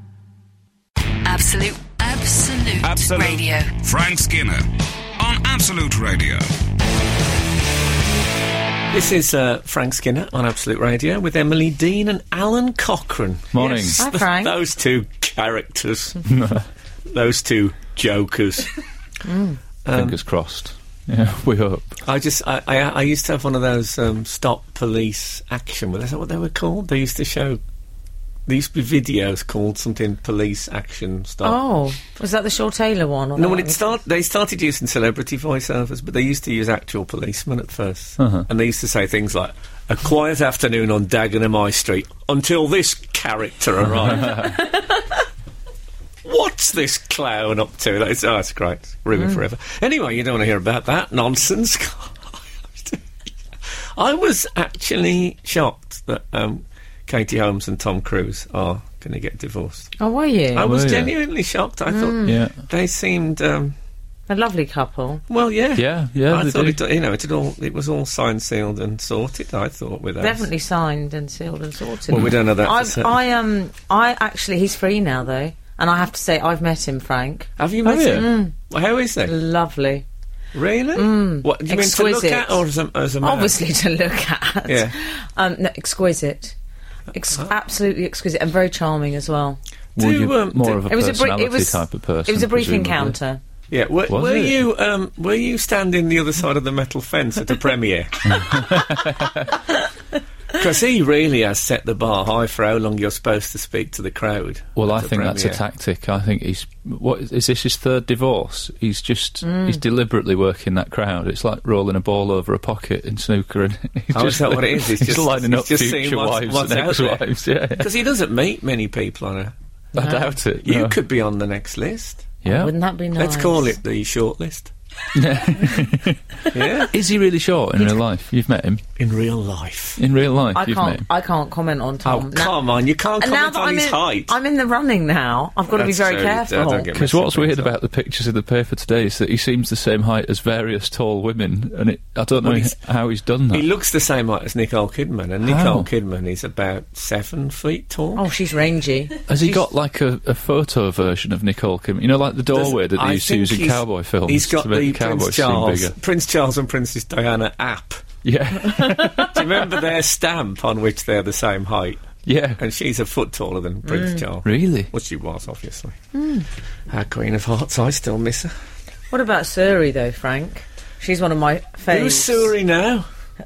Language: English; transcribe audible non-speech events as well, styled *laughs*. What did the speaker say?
Absolute, absolute, Absolute. radio. Frank Skinner on Absolute Radio. This is uh, Frank Skinner on Absolute Radio with Emily Dean and Alan Cochrane. Morning. Hi, Frank. Those two characters. Those two jokers. Fingers crossed. Yeah, *laughs* we hope. I just, I, I, I used to have one of those um, stop police action. Was that what they were called? They used to show. There used to be videos called something police action stop. Oh, was that the Shaw Taylor one? Or No, that when it was- start, they started using celebrity voiceovers, but they used to use actual policemen at 1st Uh-huh. and they used to say things like "a quiet afternoon on Dagenham High Street" until this *laughs* character arrived. What's this clown up to? That's, oh, that's great. It's Ruined Mm. forever. Anyway, you don't want to hear about that nonsense. *laughs* I was actually shocked that um, Katie Holmes and Tom Cruise are going to get divorced. Oh, were Mm. you? I was yeah. genuinely shocked. I thought Yeah. they seemed. Um, A lovely couple. well, yeah, Yeah, yeah, I they thought do. it, you know, it had all it was all signed, sealed, and sorted. I thought with us. Definitely signed and sealed and sorted. Well, we don't know that for I've, certain. I um, I actually, he's free now though, and I have to say, I've met him, Frank. Have you Have met you? Mm. him? How is he? Lovely, Really? what do you mean to mm. Exquisite. look at, or as a, as a man? obviously to look at. Yeah. Uh-huh. Um, no, exquisite. Ex- Absolutely exquisite and very charming as well. Were Do, you um, more do- of a It was a brief. personality It was type of person. It was a brief presumably? encounter. Yeah. Were, Was were it? you um, were you standing the other side of the metal fence at the *laughs* premiere? *laughs* Because he really has set the bar high for how long you're supposed to speak to the crowd. Well, at I the think that's a premiere. tactic. I think he's what is, is this his third divorce? He's just Mm. he's deliberately working that crowd. It's like rolling a ball over a pocket in snooker, and *laughs* he's Oh, is just that what it is? He's *laughs* He's, just- lining he's up just seeing future what's- wives what's and out there. ex-wives. Yeah, yeah. Because he doesn't meet many people on a. *laughs* I doubt it. You no. could be on the next list. yeah. Wouldn't that be nice? Let's call it the short list. *laughs* yeah. Is he really short in real life? You've met him In real life. in real life. I you've met can't. him. I can't comment on Oh, Tom. Now- come on. You can't And now comment that on I'm his in, height. I'm in the running now. I've got to be That's very true. I careful. don't get Because mixed what's up weird with that. about the pictures in the paper today is that he seems the same height as various tall women, and it, I don't know Well, he's- how he's done that. He looks the same height as Nicole Kidman, and How? Nicole Kidman is about seven feet tall. oh, she's rangy. *laughs* Has he got like a, a photo version of Nicole Kim? You know, like the doorway that I they used to think use in he's- cowboy films He's got to the make the Prince cowboys Charles, seem bigger. *laughs* Prince Charles and Princess Diana app. Yeah, Do you remember *laughs* their stamp on which they're the same height? yeah. And she's a foot taller than Mm. Prince Charles. Really? Well, she was, obviously. Our Queen of Hearts, I still miss her. What about Suri though, Frank? She's one of my faves. Who's Suri now? *laughs*